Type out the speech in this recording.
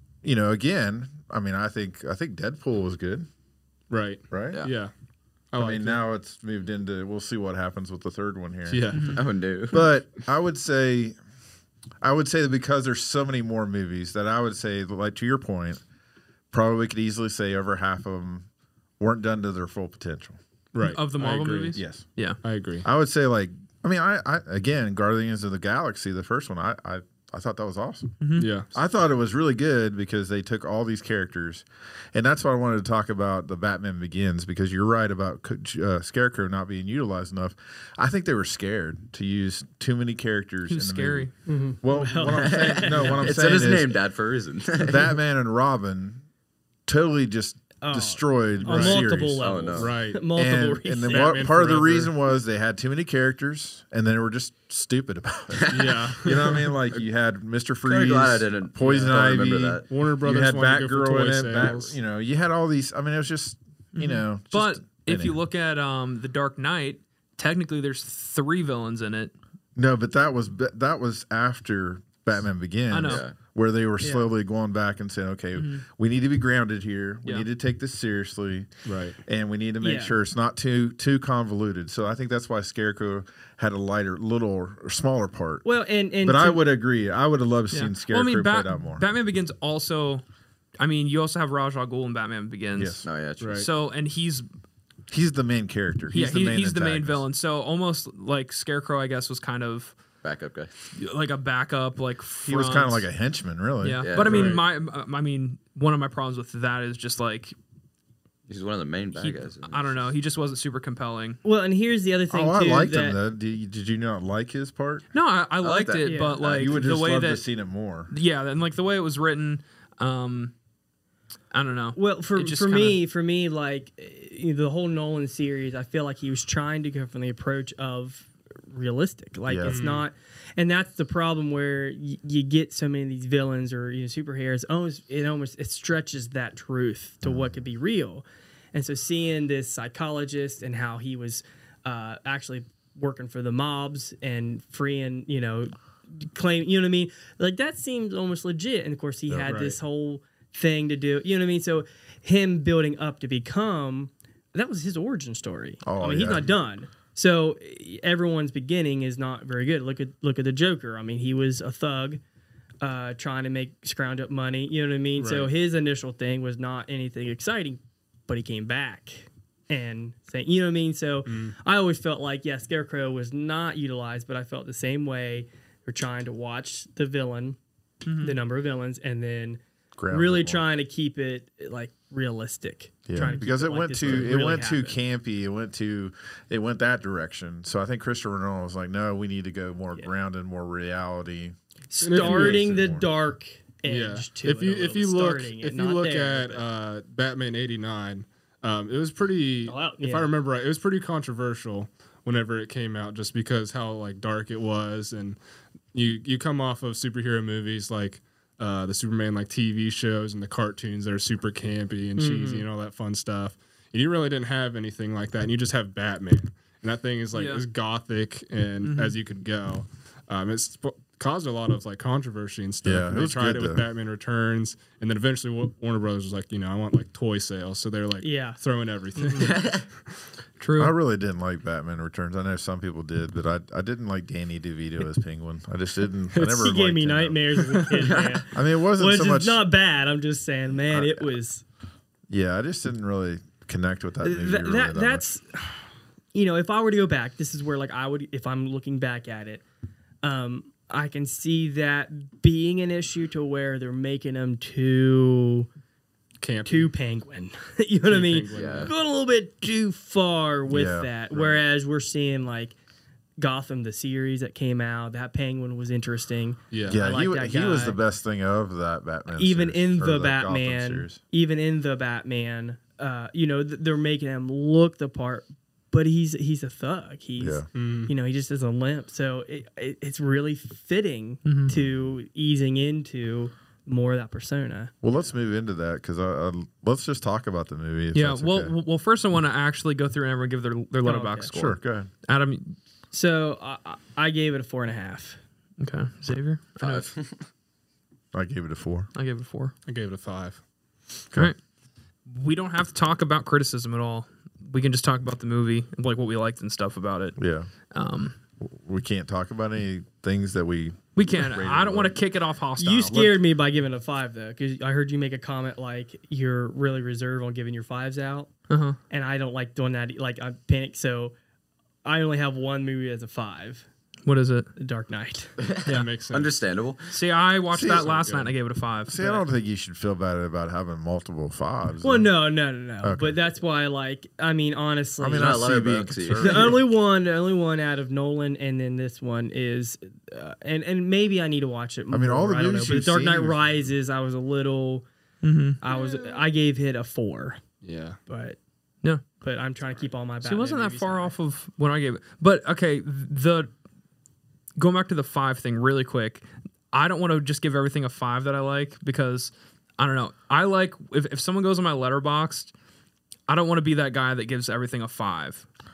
you know, again, I mean, I think I think Deadpool was good, right. right? Yeah. I, like mean, it. now it's moved into. We'll see what happens with the third one here. Yeah. oh no! But I would say, I would say that because there's so many more movies that I would say, like to your point, probably we could easily say over half of them weren't done to their full potential. Right. Of the I Marvel agree. movies? Yes, Yeah. I agree. I would say like, I mean, I, I again, Guardians of the Galaxy, the first one, I, I, I thought that was awesome. Mm-hmm. Mm-hmm. Yeah. I thought it was really good because they took all these characters, and that's why I wanted to talk about the Batman Begins because you're right about Co- uh, Scarecrow not being utilized enough. I think they were scared to use too many characters. He was in the movie. scary. Well, what I'm saying, no, what I'm It's in saying his is name, Dad, Oh, for a reason. Batman and Robin totally just destroyed on the multiple series. levels. Oh, no. Right. Multiple And, and reasons. then Batman what, part of the Forever. reason was they had too many characters, and they were just stupid about it. Yeah. You know what I mean? Like you had Mister Freeze, I'm glad I didn't. Poison I Ivy, don't remember that. Warner Brothers you had wanted to go for Batgirl toy in it. Bat, sales. you know, you had all these. I mean, it was just Mm-hmm. you know. Just, But if anyway. you look at um, The Dark Knight, technically there's three villains in it. no, but that was that was after Batman Begins. I know. Yeah. Mm-hmm. Where they were slowly going back and saying, "Okay, we need to be grounded here. We Yeah. need to take this seriously, Right. and we need to make Yeah. sure it's not too too convoluted." So I think that's why Scarecrow had a lighter, little, or smaller part. well, and, and but I to- would agree. I would have loved to Yeah. seen Well, Scarecrow Bat- played out more. Batman Begins also. I mean, you also have Raj Al Ghul in Batman Begins. Yes. No, yeah, true. Right. So and he's he's the main character. He's yeah the he- main he's the main antagonist. villain. So almost like Scarecrow, I guess, was kind of Backup guy. like a backup, like front. He was kind of like a henchman, really. yeah. Yeah, but I mean, right. my uh, I mean, one of my problems with that is just like He's one of the main he, bad guys. I don't know, he just wasn't super compelling. well, and here's the other thing Oh, I too. liked that, him though. Did you, did you not like his part? No, I, I, liked that. it, Yeah. but like you would the just way love to that have seen it more. yeah, and like the way it was written, um, I don't know. Well, for It just for me, for me, like eh, you know, the whole Nolan series, I feel like he was trying to go from the approach of realistic. Like Yeah. it's Mm-hmm. not, and that's the problem where y- you get so many of these villains or you know superheroes. Almost it almost it stretches that truth to what could be real, and so seeing this psychologist and how he was uh, actually working for the mobs and freeing you know claim you know what i mean like that seems almost legit and of course he had this whole thing to do you know what i mean so him building up to become that was his origin story Oh, i mean he's yeah. not done so eh, everyone's beginning is not very good look at look at the joker i mean he was a thug uh, trying to make scrounge up money you know what i mean so Right. his initial thing was not anything exciting but he came back and saying, you know what I mean? So Mm. I always felt like, yeah, Scarecrow was not utilized, but I felt the same way. We're trying to watch the villain, Mm-hmm. the number of villains, and then Grounded really more. trying to keep it like realistic. Trying to keep because it like went this too would it really went too happen. campy. It went too it went that direction. So I think Christopher Nolan was like, no, we need to go more grounded, more reality. starting the more. dark edge Yeah. to If it a you little, if you look starting it, if you not look there, at but- uh, Batman '89, um, it was pretty. Oh, wow. If Yeah. I remember right, it was pretty controversial whenever it came out, just because how like dark it was, and you you come off of superhero movies like. Uh, the Superman like TV shows and the cartoons that are super campy and Mm-hmm. cheesy and all that fun stuff. And you really didn't have anything like that. And you just have Batman, and that thing is like Yeah. Mm-hmm. as gothic and as you could go. Um, it's sp- caused a lot of like controversy and stuff. Yeah, And it they was tried good, it with though. Batman Returns, and then eventually Wa- Warner Brothers was like, you know, I want like toy sales, so they're like, Yeah. Mm-hmm. throwing everything. True. I really didn't like Batman Returns. I know some people did, but I, I didn't like Danny DeVito as Penguin. I just didn't. I never. He gave liked me him. nightmares as a kid, man. I mean, it wasn't Which so is much. not bad. I'm just saying, man, it was yeah, I just didn't really connect with that movie. Th- really that that that's you know if i were to go back this is where like i would if i'm looking back at it um i can see that being an issue to where they're making them too Camp. too penguin you know what i mean Penguin. Yeah. going a little bit too far with Yeah, that right. whereas we're seeing like gotham the series that came out that penguin was interesting Yeah. much. Yeah, I like he, that he was guy. the best thing of that Batman. even series, in or the that Gotham Batman, series. even in the Batman, uh, you know, th- they're making him look the part, but he's he's a thug. He's Yeah. you know he just doesn't limp, so it, it, it's really fitting to easing into more of that persona. Well, let's move into that because I, I, let's just talk about the movie. if Yeah. that's Well, okay. well, first I want to actually go through and everyone give their their letterbox okay. score. sure. Go ahead. Adam. So I, I- I gave it a four and a half. Okay. Xavier. I know. Five. I gave it a four. I gave it a four. I gave it a five. All right. We don't have to talk about criticism at all. We can just talk about the movie and like what we liked and stuff about it. Yeah, Um, we can't talk about any things that we. we can. I don't low. want to kick it off hostile. You Let- scared me by giving it a five though, because I heard you make a comment like you're really reserved on giving your fives out, Uh-huh. and I don't like doing that. Like I panic, so I only have one movie as a five. What is it? The Dark Knight. That makes sense. Understandable. See, I watched See, that it's not last good. night and I gave it a five. See, I but- don't think you should feel bad about having multiple fives. Well, no, no, no, no. Okay. But that's why, like, I mean, honestly, I mean, not I a lot see of being bugs here. the conservative. only one, the only one out of Nolan, and then this one is, uh, and and maybe I need to watch it. More, mean, all the I don't know, movies but you've The Dark Knight seen- Rises, I was a little, I was, I gave it a four, Yeah. but Yeah. but I'm trying to keep all my. So it Batman wasn't that movies far high. off of when I gave it. But okay, the going back to the five thing really quick. I don't want to just give everything a five that I like because I don't know. I like if, if someone goes on my letterbox, I don't want to be that guy that gives everything a five.